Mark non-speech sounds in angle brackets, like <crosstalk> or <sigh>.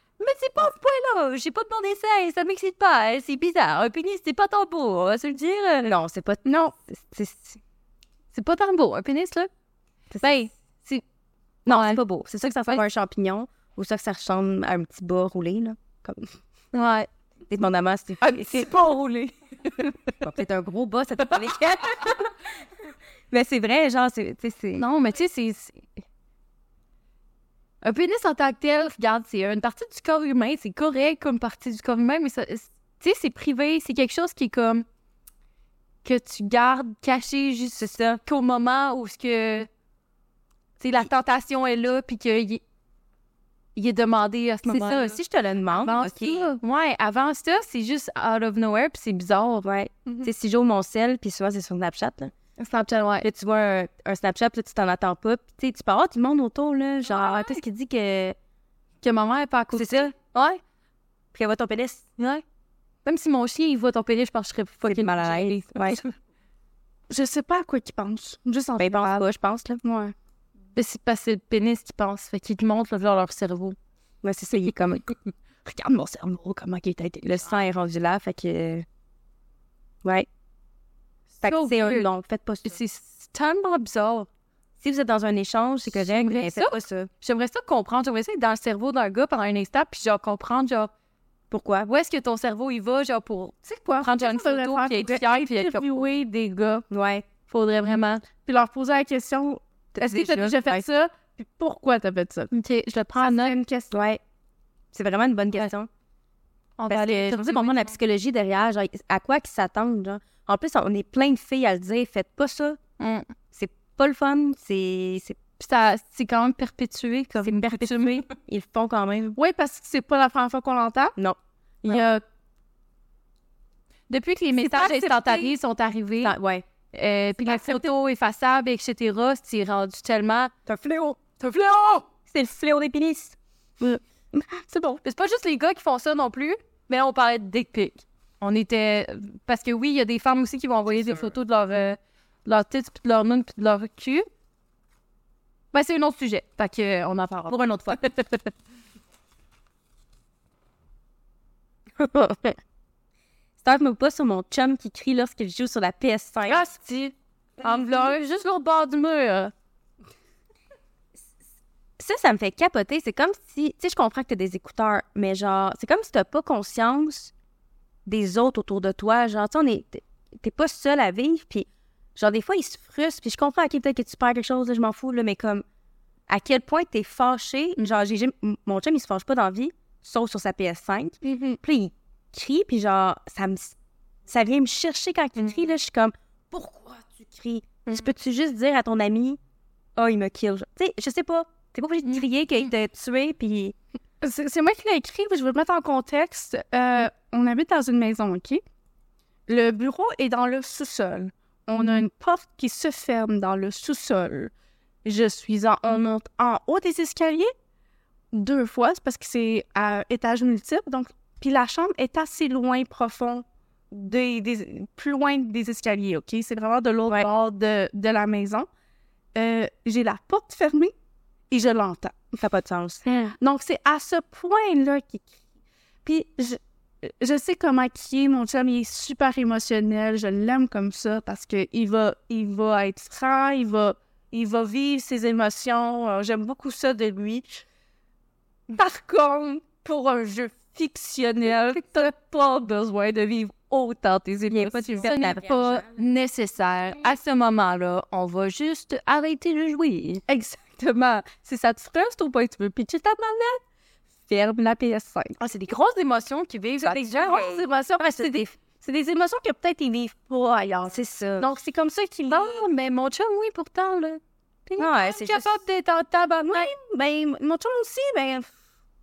mais c'est pas à ce point-là. J'ai pas demandé ça et ça m'excite pas. hein, C'est bizarre. Un pénis, c'est pas tant beau. On va se le dire. euh, oh. Non, c'est pas. Non. C'est C'est pas tant beau, un pénis, là. c'est- Ben, c'est. Non, c'est pas beau. c'est ça que ça ressemble à un champignon ou ça que ça ressemble à un petit bas roulé, là. Comme, Ouais. dépendamment, c'est C'est pas roulé. bon, peut-être un gros bas, ça te <laughs> parle. Ben, Mais c'est vrai, genre, c'est. tu sais, c'est- Non, mais tu sais, c'est- c'est. Un pénis en tant que tel, regarde, c'est une partie du corps humain. C'est correct comme partie du corps humain, mais ça. Tu sais, c'est privé, c'est quelque chose qui est comme que tu gardes caché juste ça qu'au moment où ce que tu sais la tentation est là puis qu'il est, il est demandé à ce C'est moment-là. ça, si je te le demande, Ah, Avant ok. ça, ouais, avant ça, c'est juste out of nowhere puis c'est bizarre. Ouais. Tu sais, si j'ouvre mon sel, puis souvent c'est sur Snapchat, là. Snapchat, ouais. Puis là, tu vois un, un Snapchat, puis là, tu t'en attends pas. Puis tu sais, tu peux avoir du monde autour, là. Genre, qu'est-ce qu'il dit que. Que ma mère est pas à côté. C'est ça? Ouais, Puis elle voit ton pénis. ouais. Même si mon chien, il voit ton pénis, je pense que je serais T'es fucking mal à l'aise. <laughs> Ouais. Je sais pas à quoi qu'ils pensent. Juste en Ben, il pense pas, je pense, là. Ouais. Mais c'est parce que c'est le pénis qui pense, fait qu'ils te montrent dans leur cerveau. Ouais, c'est ça, il est <laughs> comme. Regarde mon cerveau, comment il est Le sang est rendu là, fait que. Ouais. Fait que So c'est un weird. non, faites pas ça. C'est c'est tellement bizarre. Si vous êtes dans un échange, c'est correct, mais ça. faites pas ça. J'aimerais ça comprendre. J'aimerais ça être dans le cerveau d'un gars pendant un instant, puis genre comprendre, genre, Pourquoi? où est-ce que ton cerveau il va, genre, pour C'est quoi? prendre genre, une Faudrait photo, faire- puis être faudrait fier, puis être comme, interviewer des gars. Ouais. faudrait vraiment. Puis leur poser la question est-ce que t'as Déjà, déjà fait ouais. ça? Puis pourquoi t'as fait ça? Ok, je le prends en note. Une question. Ouais. C'est vraiment une bonne question. On va Parce aller. que tu comprends la psychologie derrière, genre, à quoi qu'ils s'attendent, genre. En plus, on est plein de filles à le dire, faites pas ça. Mm. C'est pas le fun, c'est... c'est- Puis ça, c'est quand même perpétué comme. C'est perpétué. Ils le font quand même. Oui, parce que c'est pas la première fois qu'on l'entend. Non. Il y a- Depuis que les messages pas accepté. instantanés sont arrivés, Ça- ouais. euh, puis la photo effaçable, etc., c'est rendu tellement. C'est un fléau. T'as fléau! C'est le fléau des pénis. Mm. <laughs> C'est bon. Mais c'est pas juste les gars qui font ça non plus, mais là, on parlait de dick pic. On était. Parce que oui, il y a des femmes aussi qui vont envoyer des photos de leur, euh, de leur tits, puis de leur nun, puis de leur cul. Ben, c'est un autre sujet. Fait que, euh, on en parlera pour une autre fois. Steve me pas sur mon chum qui crie lorsqu'il joue sur la PS5. <laughs> Rasti! En voulant juste l'autre bord du mur. Ça, ça me fait capoter. C'est comme si... Tu sais, je comprends que t'as des écouteurs, mais genre, c'est comme si t'as pas conscience des autres autour de toi. Genre, tu sais, on est... t'es- T'es pas seul à vivre, puis genre, des fois, ils se frustrent, puis je comprends, OK, peut-être que tu perds quelque chose, là, je m'en fous, là, mais comme, à quel point t'es fâché. Genre, j'ai... j'ai- mon chum, il se fâche pas dans la vie, sauf sur sa PS5. Puis là, il crie, puis genre, ça me... Ça vient me chercher quand il Mhm. crie, là, je suis comme, pourquoi tu cries? Tu peux-tu juste dire à ton ami, oh, il me kill? genre? Tu sais, je sais pas. T'es pas obligé Mhm. de crier qu'il t'a tué, puis C'est c'est moi qui l'ai écrit, mais je veux le mettre en contexte. Euh, on habite dans une maison, OK? Le bureau est dans le sous-sol. On Mhm. a une porte qui se ferme dans le sous-sol. Je suis en, on monte en haut des escaliers deux fois, c'est parce que c'est à étage multiple. Donc, puis la chambre est assez loin profond, des, des- plus loin des escaliers, OK? C'est vraiment de l'autre bord de, de la maison. Euh, J'ai la porte fermée et je l'entends. ça n'a pas de sens. Donc, c'est à ce point-là qu'il crie. Puis, je, je sais comment qui est, mon chum, il est super émotionnel, je l'aime comme ça, parce que il va, il va être franc, il va, il va vivre ses émotions, Euh, j'aime beaucoup ça de lui. Par contre, pour un jeu fictionnel, t'as pas besoin de vivre autant tes émotions. Ce n'est pas nécessaire. À ce moment-là, on va juste arrêter de jouer. Exactement. Si ça te frustre ou pas, tu veux pitcher ta manette, ferme la PS5. Ah, c'est des grosses émotions qui vivent. C'est des grosses émotions. c'est des, c'est des émotions que peut-être ils vivent pas ailleurs. C'est ça. Donc, c'est comme ça qu'ils Non, mais mon chum, oui, pourtant, là. Puis, Ouais, c'est juste... capable d'être en tabac. Ben, mon chum aussi, ben...